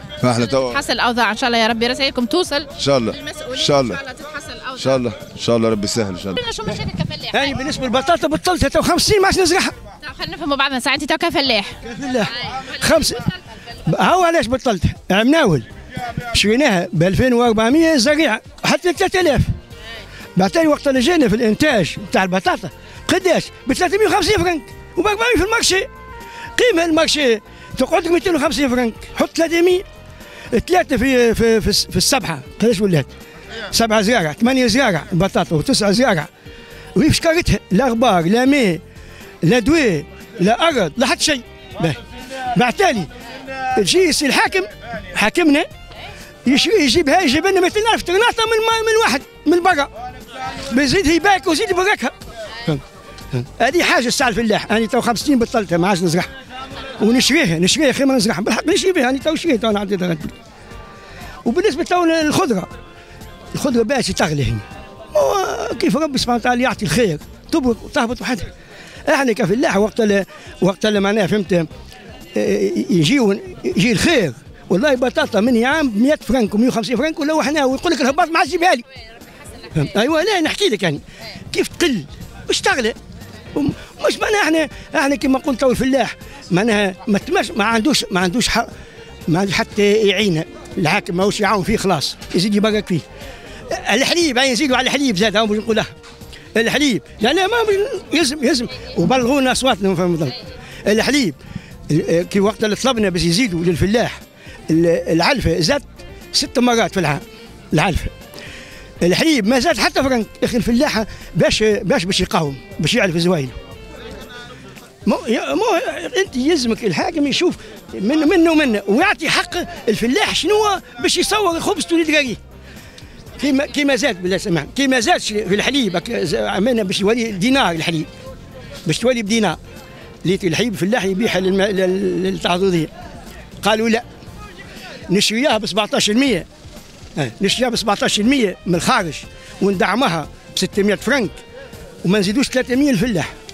إحنا تو تحسن الأوضاع. إن شاء الله يا ربي رسائلكم توصل إن شاء الله. إن شاء الله. إن شاء الله إن شاء الله ربي يسهل إن شاء الله. شو مشاكل كفلاح؟ يعني بالنسبة للبطاطا بطلتها تو 50 ما عادش نزرعها. طيب خلينا نفهموا بعضنا. ساعه أنت تو كفلاح؟ بالله خمس هو علاش بطلتها مناول. شريناها ب 2400 زريعة. حتى 3000 بعدين وقت اللي جينا في الإنتاج بتاع البطاطا. قداش ب 350 فرنك. وباقي في المارشي قيمة المارشي تقعد لك 250 فرنك. حط 300 ثلاثة في في في, في السبعة. قداش ولات؟ سبعه زيارة ثمانية زيارة بطاطا وتسعه زيارة. ويف شكرتها لا غبار لا ماء لا دواء لا أرض لا حتى شيء. بعتالي يجي يسي الحاكم حاكمنا يشري يجيبها يجيب لنا 200000 ترناطه من من واحد من برا. بيزيد هيباك وزيد يبركها. هذه حاجة الساعة الفلاح أنا تو خمس سنين بطلتها ما عادش نزرعها. ونشريها نشريها خير ما نزرعها. بالحق نشري بها أنا تو شريت أنا عندي درجة. وبالنسبة تو للخضره الخضره باش تغلي هو كيف ربي سبحانه وتعالى يعطي الخير تبرك وتهبط وحدها. إحنا كفلاح وقت ال- وقت اللي معناها فهمت آه، يجيو يجي الخير. والله بطاطا من عام ب 100 فرنك و150 فرنك ولو إحنا ويقول لك الهباط ما عادش يجيبها لي؟ أيوه لا نحكي لك يعني. كيف تقل؟ مش تغلى؟ مش معناها إحنا إحنا كما قلت الفلاح معناها ما تمش ما عندوش ما عندوش حق ما عندوش حتى يعينه الحاكم ماهوش يعاون فيه خلاص. يزيد يبارك فيه. الحليب هاي يزيدوا على الحليب زاد باش نقولها. الحليب لا لا ما يلزم يلزم. وبلغونا أصواتنا في رمضان. الحليب ال- كي وقت اللي طلبنا باش يزيدوا للفلاح ال- العلفة زاد ست مرات في العام العلفة. الحليب ما زاد حتى فرنك يا أخي الفلاحة باش باش باش يقاوم باش يعرف زوايله مو مو انت يلزمك الحاكم يشوف منه منه ومنه ويعطي حق الفلاح شنو باش يصور خبزته اللي تلاقيه كيما كيما زاد بالله سمح كيما زاد في الحليب عملنا باش يولي دينار الحليب باش تولي بدينار. ليت الحليب فلاح يبيعها للم- لل- للتعرضيه قالوا لا. نشريها ب 17% آه، نشريها ب 17% من الخارج وندعمها ب 600 فرنك وما نزيدوش 300 الفلاح.